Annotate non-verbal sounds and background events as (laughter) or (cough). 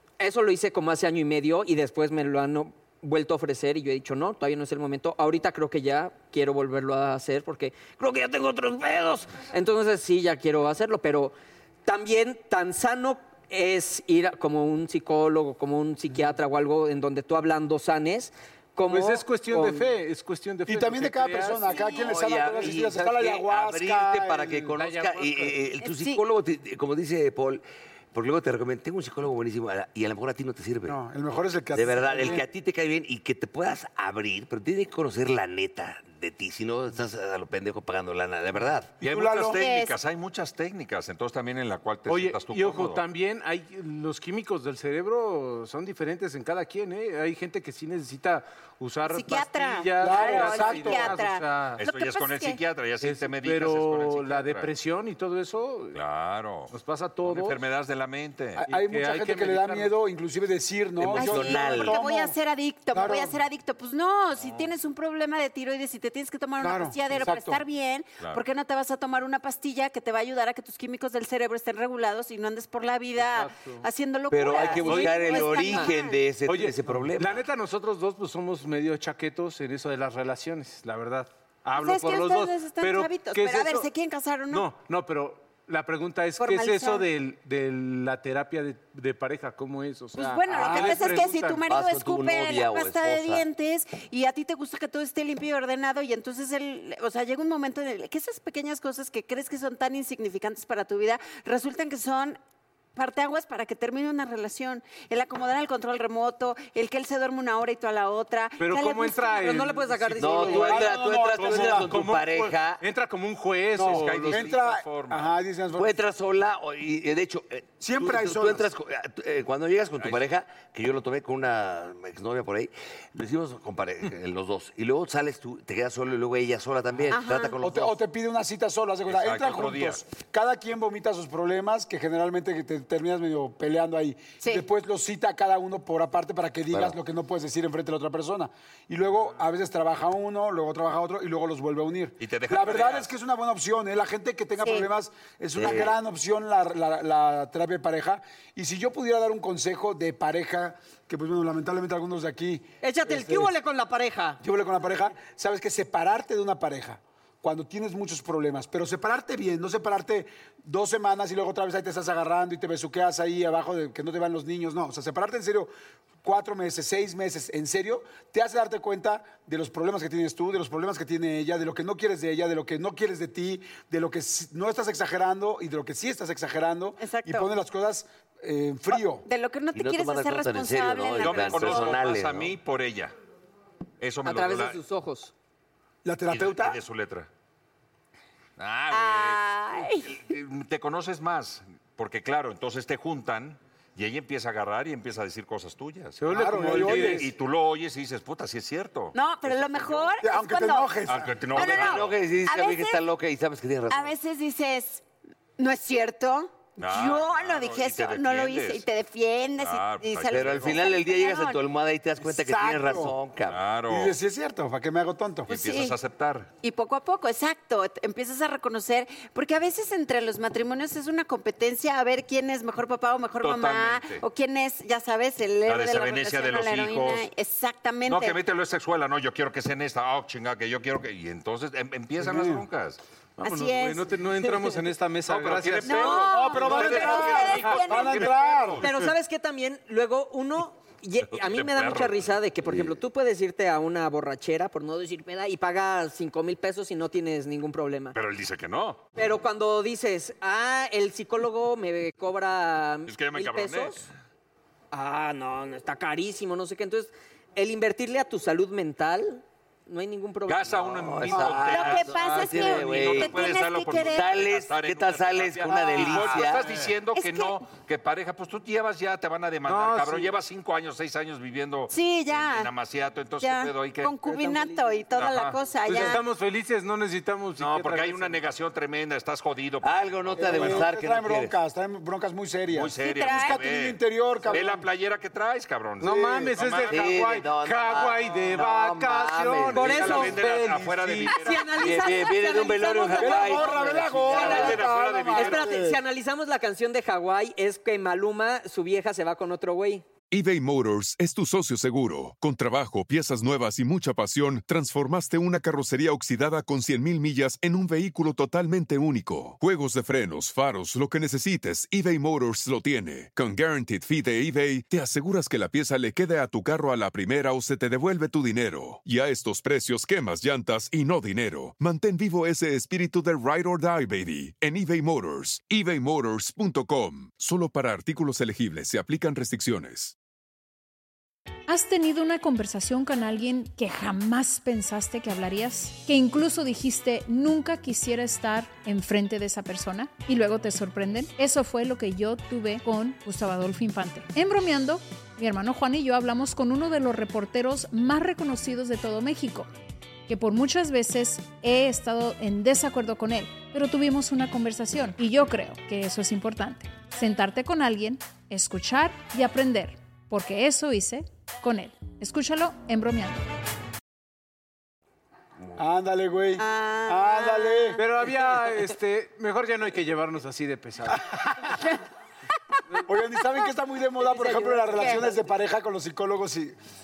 eso lo hice como hace año y medio y después me lo han o- vuelto a ofrecer y yo he dicho, no, todavía no es el momento. Ahorita creo que ya quiero volverlo a hacer porque creo que ya tengo otros pedos. Entonces, sí, ya quiero hacerlo, pero también tan sano es ir a- como un psicólogo, como un psiquiatra o algo en donde tú hablando sanes. Como Pues es cuestión de con- fe, es cuestión de fe. Y también de lo que cada creas. persona, cada quien le Oye, sabe todas las y historias. Está ¿sabes la qué? ayahuasca. Abrirte para el- que conozca. ayahuasca. Y, y- y tu Sí. psicólogo, te- como dice Paul, porque luego te recomiendo, tengo un psicólogo buenísimo a la- y a lo mejor a ti no te sirve. No, el mejor es el que De verdad, el que a ti te cae bien y que te puedas abrir, pero tiene que conocer la neta de ti, si no estás a lo pendejo pagando lana, de verdad. Y hay tú, muchas Lalo? técnicas, hay muchas técnicas, entonces también en la cual te Oye, sientas tú y ojo, cómodo. también hay los químicos del cerebro son diferentes en cada quien, ¿eh? Hay gente que sí necesita usar Psiquiatra. pastillas, Claro, drogas y exacto. demás, Psiquiatra. o sea, Lo Eso que ya es pasa con es el que- psiquiatra, ya si es- te medicas es con el pero psiquiatra. la depresión y todo eso Claro. nos pasa a Son todos. enfermedades de la Hay, mente. y hay que mucha hay gente que que, le da medicarlo. miedo inclusive decir, ¿no? Ay, sí, Emocional. porque voy a ¿Cómo? ser adicto, me voy a Claro. ser adicto. Pues no, si tienes un problema de tiroides y te tienes que tomar Claro, una pastilla diaria para exacto. estar bien, Claro. ¿por qué no te vas a tomar una pastilla que te va a ayudar a que tus químicos del cerebro estén regulados y no andes por la vida haciendo locuras? Pero hay que Sí, buscar no el está origen mal. de ese, Oye, de ese problema. La neta, nosotros dos pues somos medio chaquetos en eso de las relaciones, la verdad. Hablo Pues es por que los dos. ustedes están pero, chavitos, ¿qué es pero a ver, eso? ¿se quieren casar o no? No, no, pero la pregunta es, ¿qué es Formalizar. eso del- de la terapia de, de pareja? ¿Cómo es? O sea, Pues bueno, ¿qué lo que les pasa es que si tu Ah, preguntan? Vas marido con tu escupe novia la o pasta de esposa. dientes y a ti te gusta que todo esté limpio y ordenado y entonces él, o sea, llega un momento en el que esas pequeñas cosas que crees que son tan insignificantes para tu vida resultan que son parteaguas para que termine una relación. El acomodar el control remoto, el que él se duerme una hora y tú a la otra. Pero que le ¿cómo gusta- entra Pero no el le puedes sacar No, Sí, tú Ah, entras, no, tú no, entras, como- tú entras con tu como un juez. pareja, Entra como un juez. No, o que hay los- entra. distintas formas. Ajá, dicen o entras sola, o- y y de hecho... eh, Siempre tú- hay tú- tú solas. entras con- eh, tú, eh, Cuando llegas con tu pareja, que yo lo tomé con una exnovia por ahí, lo hicimos (laughs) con pare- eh, los dos, y luego sales tú, te quedas solo, y luego ella sola también, trata con los O te, dos. o te pide una cita sola, haz de cuenta. Exacto, Entran otro día. juntos. Cada quien vomita sus problemas, que generalmente te terminas medio peleando ahí. Sí. Después los cita cada uno por aparte para que digas Claro. lo que no puedes decir enfrente de la otra persona. Y luego a veces trabaja uno, luego trabaja otro y luego los vuelve a unir. Y te deja la verdad tareas. es que es una buena opción. ¿eh? La gente que tenga Sí. problemas es una gran opción la, la- la terapia de pareja. Y si yo pudiera dar un consejo de pareja, que pues bueno, lamentablemente algunos de aquí... Échate el este, cúbole con la pareja. yo hablé con la pareja, sabes que separarte de una pareja cuando tienes muchos problemas, pero separarte bien, no separarte dos semanas y luego otra vez ahí te estás agarrando y te besuqueas ahí abajo de que no te van los niños, no, o sea, separarte en serio cuatro meses, seis meses, en serio, te hace darte cuenta de los problemas que tienes tú, de los problemas que tiene ella, de lo que no quieres de ella, de lo que no quieres de ti, de lo que sí- no estás exagerando y de lo que sí estás exagerando, Exacto. y pone las cosas eh, en frío. De lo que no Y te no quieres tomar las hacer cosas tan en responsable serio, ¿no? en la Y Yo me Las relación. conozco personales, más a ¿no? mí por ella. Eso me a lo través la- de sus ojos. ¿La y de- terapeuta? y de su letra. Ah, Ay. güey. Eh, Te conoces más, porque claro, entonces te juntan y ella empieza a agarrar y empieza a decir cosas tuyas. Se vuelve Claro, como y el Y- oyes. de- Y tú lo oyes y dices, puta, sí es cierto. No, pero lo mejor es Aunque te cuando... enojes. Aunque te- no, No, no, ¿verdad? no. loca y dices, A "Esta vieja veces- está loca y Ah, sabes que tiene razón. A veces dices, no es cierto. Ah, Yo no claro, y dije te eso, no lo hice. defiendes. Y te defiendes. y- Ah, y, pues, sales- Pero al final del día sales llegas a tu peleón. almohada y te das cuenta que tienes Exacto. razón, cabrón. Claro. Y dices, sí es cierto, ¿para qué me hago tonto? Y Pues empiezas sí. a aceptar. Y poco a poco, exacto, te- empiezas a reconocer, porque a veces entre los matrimonios es una competencia a ver quién es mejor papá o mejor mamá, Totalmente. o quién es, ya sabes, el héroe de la desavenencia de relación o la los heroína. hijos. Exactamente. No, que mételo es sexual, ah, no, yo quiero que sea en esta, ah, chinga, que yo quiero que... Y entonces em- empiezan las broncas. Vámonos, Así güey, es. no, te- no entramos en esta mesa, (laughs) No, pero gracias. tiene perro. No, No, pero van a pero entrar. ustedes tienen- Van a entrar. Pero ¿sabes qué también? Luego uno... y- a mí me da Perro. mucha risa de que, por ejemplo, tú puedes irte a una borrachera, por no decir peda, y pagas 5 mil pesos y no tienes ningún problema. Pero él dice que no. Pero cuando dices, ah, el psicólogo me cobra Es que ya me mil encabroné. pesos. Ah, no, no, está carísimo, no sé qué. Entonces, el invertirle a tu salud mental, no hay ningún problema. Gasta uno en mil exacto. tonteras. Lo que pasa Ah, es sí, que te güey. No te puedes tienes dar la que querer. oportunidad. Sales, Estar en ¿qué tal una sales con terapia. una Y vos delicia? estás diciendo Es que, que- no, que pareja, pues tú llevas ya, te van a demandar, No, cabrón. sí. Llevas cinco años, seis años viviendo Sí, en, ya. en Amaciato, entonces ya, ¿qué pedo? Hay que... concubinato y toda la Ajá. cosa, Pues ya. estamos felices, no necesitamos... No, siquiera porque hay regresar. una negación tremenda, estás jodido. Algo no te ha de Güey, gustar ustedes que no traen quieres. broncas, traen broncas muy serias. Muy seria. trae. pues, Busca tu ve. niño interior, Ve cabrón. la playera que traes, cabrón. No Sí. mames, es de mames. Sí, Hawái. no, no, Hawái de no vacaciones. mames. Por Esa eso, la venden a- afuera de Felicita. Vivera. Si analizas- Viene- si viene de un velorio en analizamos Ve la- la Hawái. gorra, ve la gorra. Ya la venden afuera de no mames. Espérate, si analizamos la canción de Hawái, es que Maluma, su vieja, se va con otro güey. eBay Motors es tu socio seguro. Con trabajo, piezas nuevas y mucha pasión, transformaste una carrocería oxidada con 100.000 millas en un vehículo totalmente único. Juegos de frenos, faros, lo que necesites, eBay Motors lo tiene. Con Guaranteed Fee de eBay, te aseguras que la pieza le quede a tu carro a la primera o se te devuelve tu dinero. Y a estos precios, quemas llantas y no dinero. Mantén vivo ese espíritu de Ride or Die, baby, en eBay Motors. ebaymotors.com. Solo para artículos elegibles se aplican restricciones. ¿Has tenido una conversación con alguien que jamás pensaste que hablarías? ¿Que incluso dijiste nunca quisiera estar enfrente de esa persona? ¿Y luego te sorprenden? Eso fue lo que yo tuve con Gustavo Adolfo Infante. En bromeando, mi hermano Juan y yo hablamos con uno de los reporteros más reconocidos de todo México que por muchas veces he estado en desacuerdo con él, pero tuvimos una conversación y yo creo que eso es importante. Sentarte con alguien, escuchar y aprender, porque eso hice con él. Escúchalo en bromeando. Ándale, güey. Ah. Ándale. Pero (laughs) había, este, mejor ya no hay que llevarnos así de pesado. Oigan, ¿y saben que está muy (laughs) de moda, por ejemplo, las relaciones de pareja con los psicólogos? Y,